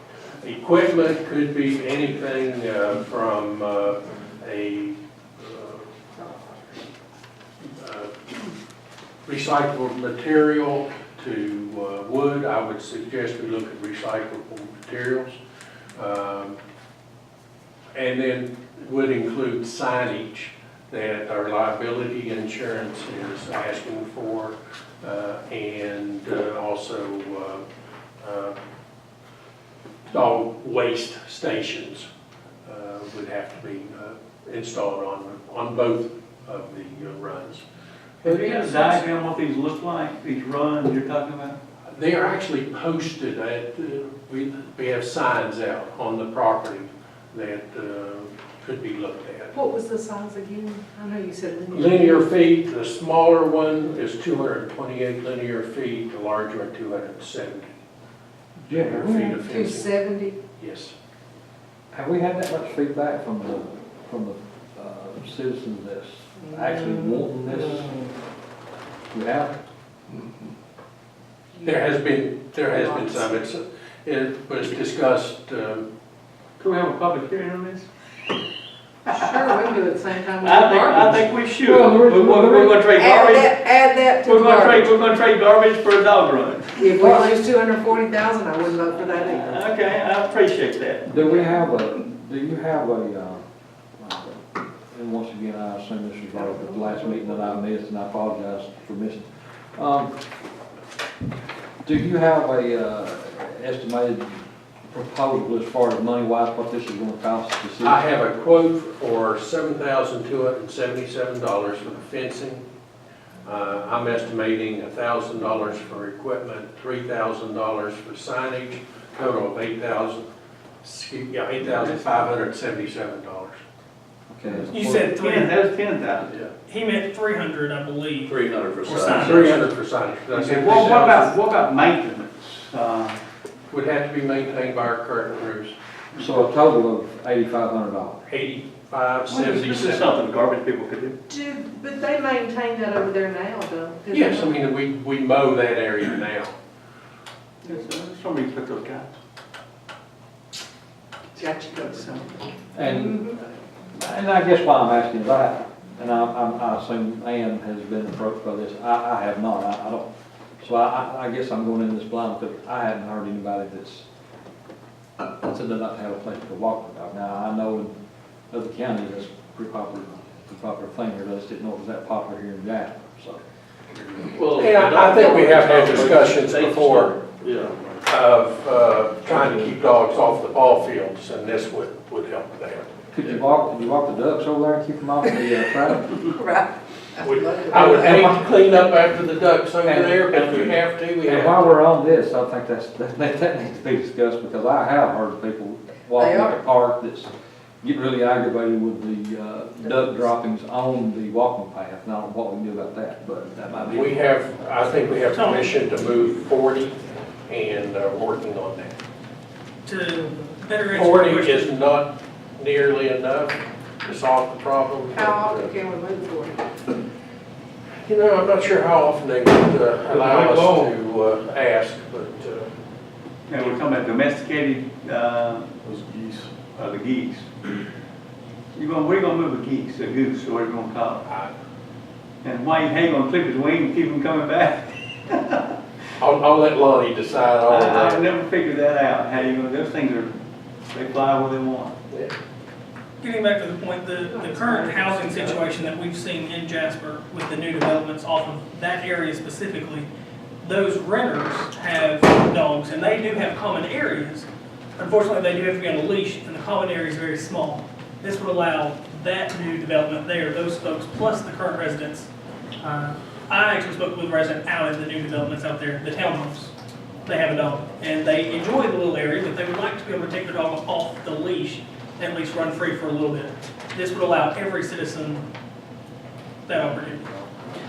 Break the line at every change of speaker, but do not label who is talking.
Equipment could be anything uh, from uh, a uh, uh, recyclable material to uh, wood. I would suggest we look at recyclable materials. Um, And then would include signage that our liability insurance is asking for uh, and uh, also uh, uh, dog waste stations uh, would have to be uh, installed on, on both of the uh, runs.
Have you got a diagram what these look like, these runs you're talking about?
They are actually posted at, uh, we, we have signs out on the property that uh, could be looked at.
What was the size again? I know you said linear.
Linear feet, the smaller one is 228 linear feet, the larger one 270 linear feet of
Two
fencing.
seventy,
Yes.
Have we had that much feedback from the, from the uh, citizens that's actually wanting this? We have,
There has been, there has been some, it's, it was discussed um,
Can we have a public hearing on this?
sure, we can do it same time. with
I think, I
garbage.
think we should.
Well,
We're,
we're-
we're- we're gonna trade
Add
garbage,
that, add that to
we're gonna trade,
garbage.
we're gonna trade garbage for a dog run.
If we lose two hundred and forty thousand, I wouldn't vote for that either.
Okay, I appreciate that.
do we have a, do you have a, uh, like a- and once again, I assume this is like the last meeting that I missed, and I apologize for missing. Um, Do you have a uh, estimated proposal as far as money wise, what this is gonna cost the city?
I have a quote for seven thousand two hundred and seventy-seven dollars for the fencing. Uh, I'm estimating thousand dollars for equipment, three thousand dollars for signage, total of eight thousand, yeah, eight thousand five hundred and seventy-seven dollars.
Okay.
You said
Ten,
three,
that was ten thousand.
Yeah.
he meant three hundred, I believe.
Three hundred for
For
signage.
Three hundred for signage. That's
Okay, well, what about,
8,000.
what about maintenance? Uh,
Would have to be maintained by our current crews,
So a total of eighty-five hundred dollars.
eighty-five
This is
seventy-seven.
something garbage people could do.
Do, but they maintain that over there now, don't they?
Yes, I mean, we, we mow that area now.
Somebody put those guys.
Got you, got some.
And And I guess why I'm asking that, and I, I'm- I assume Ann has been approached by this, I, I have not, I, I don't, so I, I- I guess I'm going in this blind, because I haven't heard anybody that's, that's said they don't have a place to walk the dog. Now, I know in other counties, that's pretty popular, pretty popular thing, here, but I just didn't know it was that popular here in Jasper, so.
Well,
Yeah, I think we have had
the
discussions
dog-
before.
Yeah.
of uh, trying to keep dogs off the ball fields, and this would, would help there.
Could you walk, could you walk the ducks over there and keep them off the uh, track?
Mm-hmm. Right.
Would- I would hate to clean up after the ducks over there, but if we have to, we
And
have.
while we're on this, I think that's, that, that needs to be discussed, because I have heard people walking
They
in
are.
the park that's getting really aggravated with the, uh, duck droppings on the walking path, and I don't know what we can do about that, but that might be.
We have, I think we have permission to move 40 and uh, working on that.
To better answer
Forty
your
is
question,
not nearly enough to solve the problem. uh,
How often can we move for it?
You know, I'm not sure how often they would uh, allow us to uh, ask, but uh,
And we're talking about domesticated, uh. Those geese. Uh, the geese. You're gonna, we're gonna move a geese, a goose, or whatever you gonna call it.
I-
And why you hang on clip his wing and keep him coming back?
I'll, I'll let Lonnie decide all
I,
Uh,
I've
of that.
never figured that out, how you gonna, those things are, they fly where they want.
Yeah.
getting back to the point, the, the current housing situation that we've seen in Jasper with the new developments off of that area specifically, those renters have dogs and they do have common areas. Unfortunately, they do have to be on a leash and the common area is very small. This would allow that new development there, those folks, plus the current residents. Uh, I actually spoke with a resident out in the new developments out there, the townhomes. They have a dog and they enjoy the little area, but they would like to be able to take their dog off the leash at least run free for a little bit. This would allow every citizen that opportunity.